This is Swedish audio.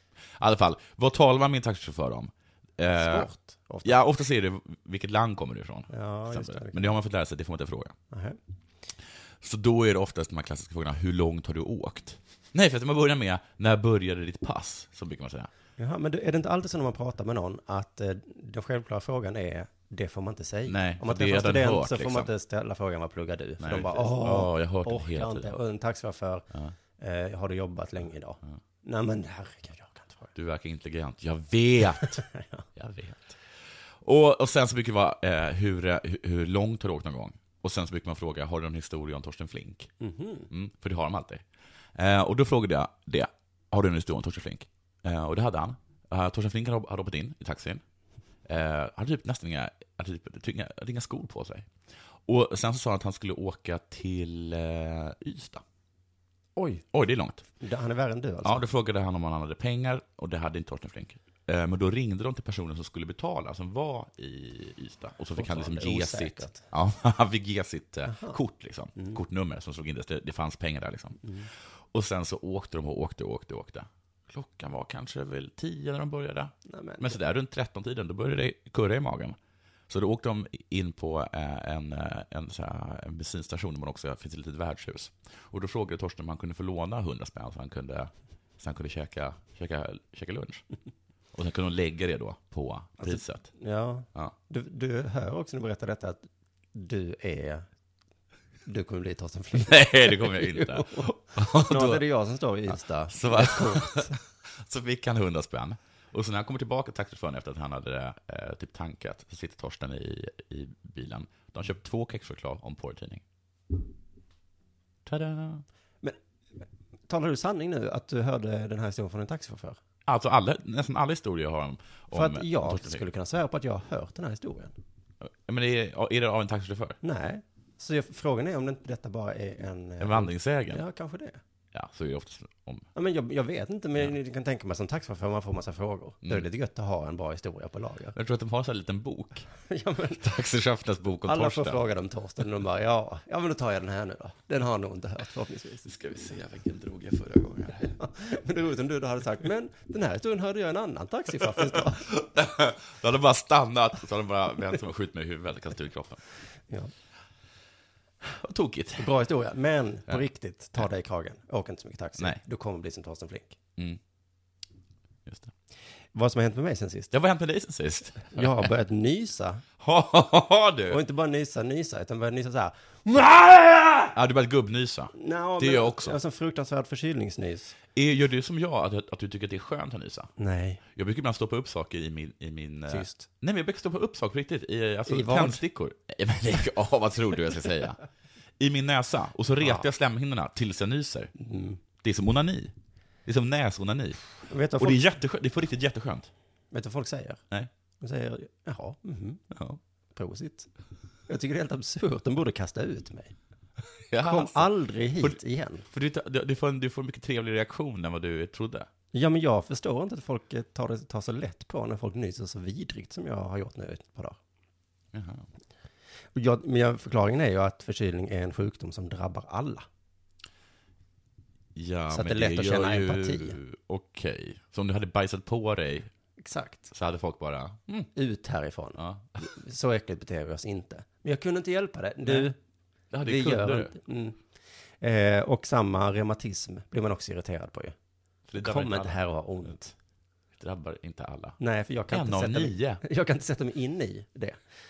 alla fall, vad talar man med min taxichaufför om? Eh, Sport, ofta. Ja, ofta säger det vilket land kommer du ifrån. Ja, till just exempel. det. Men det har man fått lära sig, det får man inte fråga. Nähä. Så då är det oftast de här klassiska frågorna, hur långt har du åkt? Nej, för att man börjar med, när började ditt pass? Så brukar man säga. Jaha, men det- är det inte alltid så när man pratar med någon att eh, den självklara frågan är det får man inte säga? Nej, Om man för det träffar en har den student hört, så får liksom. man inte ställa frågan vad pluggar du? För Nej, de bara precis. åh, Åh, jag har hört det hela orkar inte. tiden. Och en taxichaufför, Ja. eh, har du jobbat länge idag? Ja. Nej men herregud, jag kan inte fråga. Du verkar intelligent. Jag vet! Jag vet. Och, och sen så brukar det vara, eh, hur, eh, hur- hur långt har du åkt någon gång? Och sen så brukar man fråga, har du någon historia om Torsten Flink? Mhm. Mm, för det har de alltid. Eh, och då frågade jag det, har du en historia om Torsten Flink? Eh, och det hade han. Eh, Torsten Flink hade hade hoppat in i taxin. Eh, han hade typ nästan inga, hade typ, inga, hade inga skor på sig. Och sen så sa han att han skulle åka till eh, Ystad. Oj, Oj, det är långt. han är värre än du alltså? Ja, då frågade han om han hade pengar och det hade inte Torsten Flink. Eh, Men då ringde de till personen som skulle betala, som var i Ystad. Och så fick han liksom Fortfarande ge osäkert. sitt, ja, han fick ge sitt eh, kort, liksom. Mm. kortnummer som slog in det. Det fanns pengar där. Liksom. Och sen så åkte de och åkte och åkte och åkte. Klockan var kanske väl tio när de började. Nej, men, Men sådär runt 13-tiden, då började det kurra i magen. Så då åkte de in på eh, en, eh, en, så här, en bensinstation där man också finns ett litet värdshus. Och då frågade Torsten om han kunde få låna 100 spänn så han kunde, så han kunde käka, käka, käka lunch. Och sen kunde de lägga det då på priset. ja. Ja. Du, du hör också när du berättar detta att du är, du kommer bli Torsten Flink. Nej, det kommer jag inte. Snart är det jag som står i Ystad. Så, va- så fick han 100 spänn. Och så när han kommer tillbaka till taxichauffören efter att han hade eh, typ tankat, så sitter Torsten i, i bilen. De har köpt två kexchoklad och en porrtidning. Tada! Talar du sanning nu att du hörde den här historien från en taxichaufför? Alltså alla, nästan alla historier har om... om För att jag Torsten skulle kunna svära på att jag har hört den här historien. Ja, Men är, är det av en taxichaufför? Nej. Så jag, frågan är om det inte detta bara är en... eh, En vandringssägen? Ja. Ja, kanske det. så är det oftast om... Ja, men jag, jag vet inte, men ni kan tänka mig som taxichaufför, man får massa frågor. Då är Mm. det lite gött att ha en bra historia på lager. Jag tror att de har så här en liten bok. ja, men, Taxichaufförernas bok om alla får Torsten. fråga dem Torsten och de bara, ja, ja men då tar jag den här nu då. Den har jag nog inte hört förhoppningsvis. Nu ska vi se, vilken drog jag förra gången? Men det är roligt om du då hade sagt, men den här historien hörde jag en annan taxichaufför ta. Då hade de bara stannat, och så hade de bara vänt sig och skjutit mig i huvudet och kastat ut kroppen. Ja. Vad tokigt. Bra historia, men på riktigt, ta dig i kragen. Åk inte så mycket taxi. Nej. Du kommer bli som Torsten Flink. Mm. Just det. Vad som har hänt med mig sen sist? Ja, vad har hänt med dig sen sist? Jag har börjat nysa. Har Och du? inte bara nysa, nysa, utan börjat nysa så här. Ja, du började gubbnysa. No, Det gör jag också. Jag har sån fruktansvärd förkylningsnys. Är- Gör du som jag, att, att du tycker att det är skönt att nysa? Nej, Jag brukar ibland stoppa upp saker i min... I min eh, tyst. Nej, men jag brukar stoppa upp saker på riktigt. I, alltså, I vad? tändstickor. Nej, men lägg av, vad tror du jag ska säga? I min näsa. Och så retar jag slemhinnorna tills jag nyser. Det är som onani. Det är som näsonani. Vet du vad Och det är folk, jätteskönt. Det är på riktigt jätteskönt. vet du vad folk säger? Nej. De säger, jaha, mhm, Ja. prosit. Jag tycker det är helt absurt, de borde kasta ut mig. Ja, Kom alltså. aldrig hit igen. För du, du, du, får en, du får en mycket trevlig reaktion än vad du trodde. Ja, men jag förstår inte att folk eh, tar, det, tar så lätt på när folk nyser så vidrigt som jag har gjort nu ett par dagar. Jaha. Och Jag, men jag, förklaringen är ju att förkylning är en sjukdom som drabbar alla. Ja, Så att men det är lätt att gör känna ju- empati. Okej. Så om du hade bajsat på dig Exakt. så hade folk bara... Mm. Ut härifrån. Ja. Så äckligt beter vi oss inte. Men jag kunde inte hjälpa det. Du, Det hade det ju kunder. gör inte. Mm. Eh, och samma reumatism blir man också irriterad på ju. För det drabbar Kom inte alla. här och ha ont. Det drabbar inte alla. Nej, för jag kan, En inte av sätta mig, nio. jag kan inte sätta mig in i det.